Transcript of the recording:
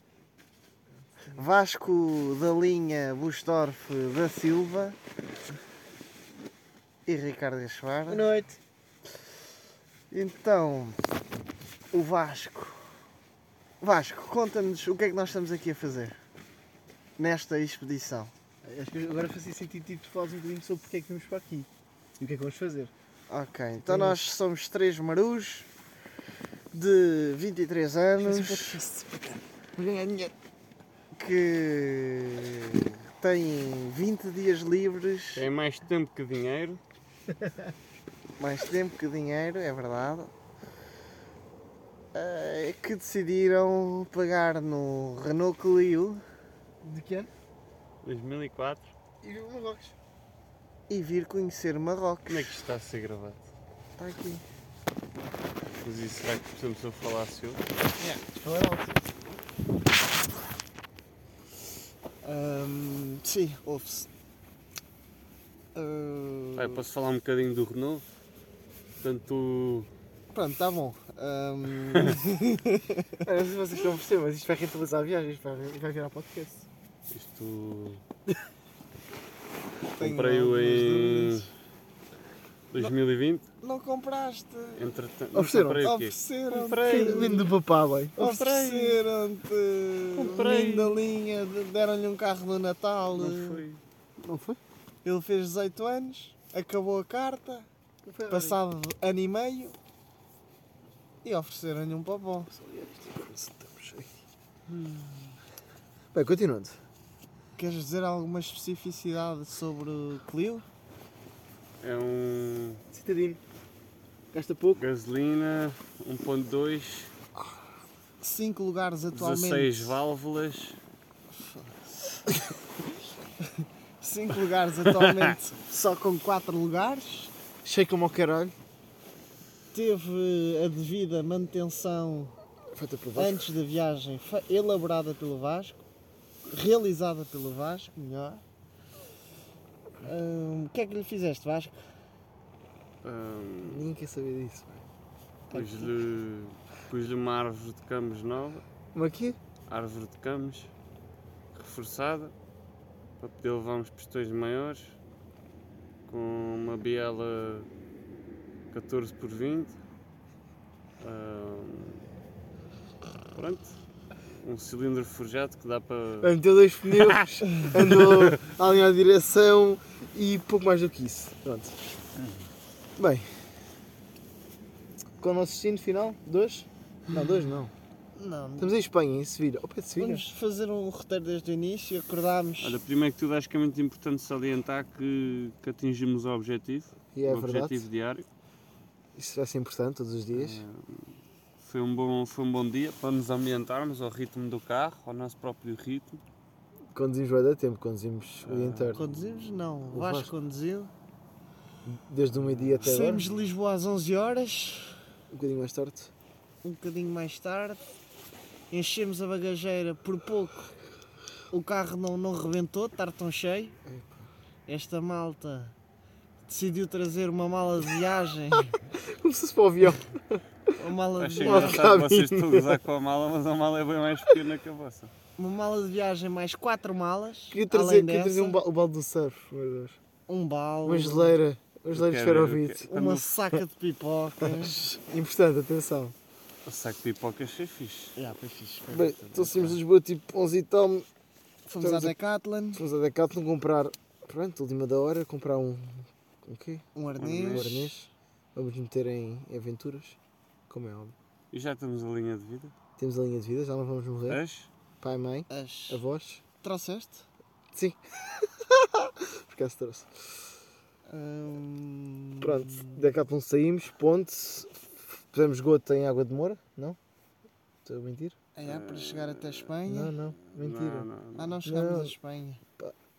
Vasco da linha Bustorf da Silva e Ricardo Gaspar. Boa noite. Então, o Vasco. Vasco, conta-nos o que é que nós estamos aqui a fazer nesta expedição. Acho que agora fazia sentido tipo, tu falares um bocadinho sobre porque é que vimos para aqui e o que é que vamos fazer. Ok, então nós somos três marujos de 23 é anos Vamos ganhar dinheiro. que têm 20 dias livres, É. Tem É mais tempo que dinheiro. mais tempo que dinheiro, é verdade. eh, Que decidiram pagar no Renault Clio De que ano? 2004. E viu Marrocos. e vir conhecer Marrocos. Como é que isto está a ser gravado? Está aqui. Mas isso será que precisamos eu falar seu? Qual era alto? Ahm, sim, ouve-se. Ah, Ah, eu posso falar um bocadinho do Renault? Portanto, Pronto, está bom. Ahm, Ah, não sei se vocês estão a perceber, mas isto vai rentabilizar a viagem, isto vai, vai virar podcast. isto. tenho Comprei-o algumas em. dúvidas. 2020. Não compraste. Entretanto. Ofereceram, Comprei o quê? Que Ofereceram-te. lindo do papá, bem. Ofereceram-te. Comprei. Linda linha. de- Deram-lhe um carro no Natal. Não foi. Não foi? Ele fez 18 anos. Acabou a carta. Não foi Passado ano e meio. E ofereceram-lhe um papão. Bem, continuando. Queres dizer alguma especificidade sobre o Clio? É um. Citadinho. Gasta pouco. Gasolina 1.2, 5 lugares atualmente. 16 válvulas. 5 lugares atualmente, só com 4 lugares. Cheio como ao caralho. Teve a devida manutenção Feito por baixo. antes da viagem, fa- elaborada pelo Vasco, realizada pelo Vasco, melhor. Hum, O que é que lhe fizeste, Vasco? ahm, Ninguém quer saber disso. bem. ah, Tá Pus-lhe pus uma árvore de camas nova. Uma aqui? árvore de camas reforçada para poder levar uns pistões maiores com uma biela 14 por 20 ahm, pronto um cilindro forjado que dá para Meteu dois pneus, andou a alinhar a direção e pouco mais do que isso. Pronto. Bem, qual é o nosso destino final? Dois? Não, dois não. Não, Estamos em Espanha, em Sevilha. Ao pé de Sevilha. vamos fazer um roteiro desde o início, acordámos. Olha, primeiro que tudo acho que é muito importante salientar que, que atingimos o objetivo E é o objetivo Ah. verdade. diário Isso vai ser importante todos os dias. foi um bom foi um bom dia para nos ambientarmos ao ritmo do carro ao nosso próprio ritmo Conduzimos vai dar tempo, conduzimos Ah. o dia inteiro. Conduzimos? Não, o O Vasco, Vasco. conduziu. Desde o meio-dia até agora. Saímos de Lisboa às 11 horas. Um bocadinho mais tarde. um bocadinho mais tarde, enchemos a bagageira por pouco, o carro não, não rebentou, de estar tão cheio. Esta malta decidiu trazer uma mala de viagem. Como se fosse para o avião. Uma mala de Achei viagem, engraçado vocês estão a gozar com a mala, mas a mala é bem mais pequena que a vossa. uma mala de viagem mais quatro malas. Queria além trazer, queria trazer dessa, um ba- o balde do surf, meu Deus. um balde, Uma geleira. Uma geleira de quero ver, eu esferovite. quero. uma saca de pipocas. Importante, atenção. O saco de pipoca achei fixe. Já, foi fixe, foi Bem, bastante. então saímos de Lisboa tipo 11 e tal, Fomos à estamos a- Decathlon, fomos à Decathlon comprar, pronto, última da hora, comprar um, um quê? um Um Pois. arnês. arnês. Vamos meter em em aventuras, como é óbvio. E já estamos a linha de vida. Temos a linha de vida, já não vamos morrer. As? Pai, mãe, As... avós, Trouxeste? sim. Por acaso trouxe. Hum, Pronto, Decathlon saímos, ponte, pusemos gota em água de moura, não? Estou a mentir? é, ah, para chegar até a Espanha. Não, não, mentira. Não, não, não. Ah, não chegámos Não. à Espanha.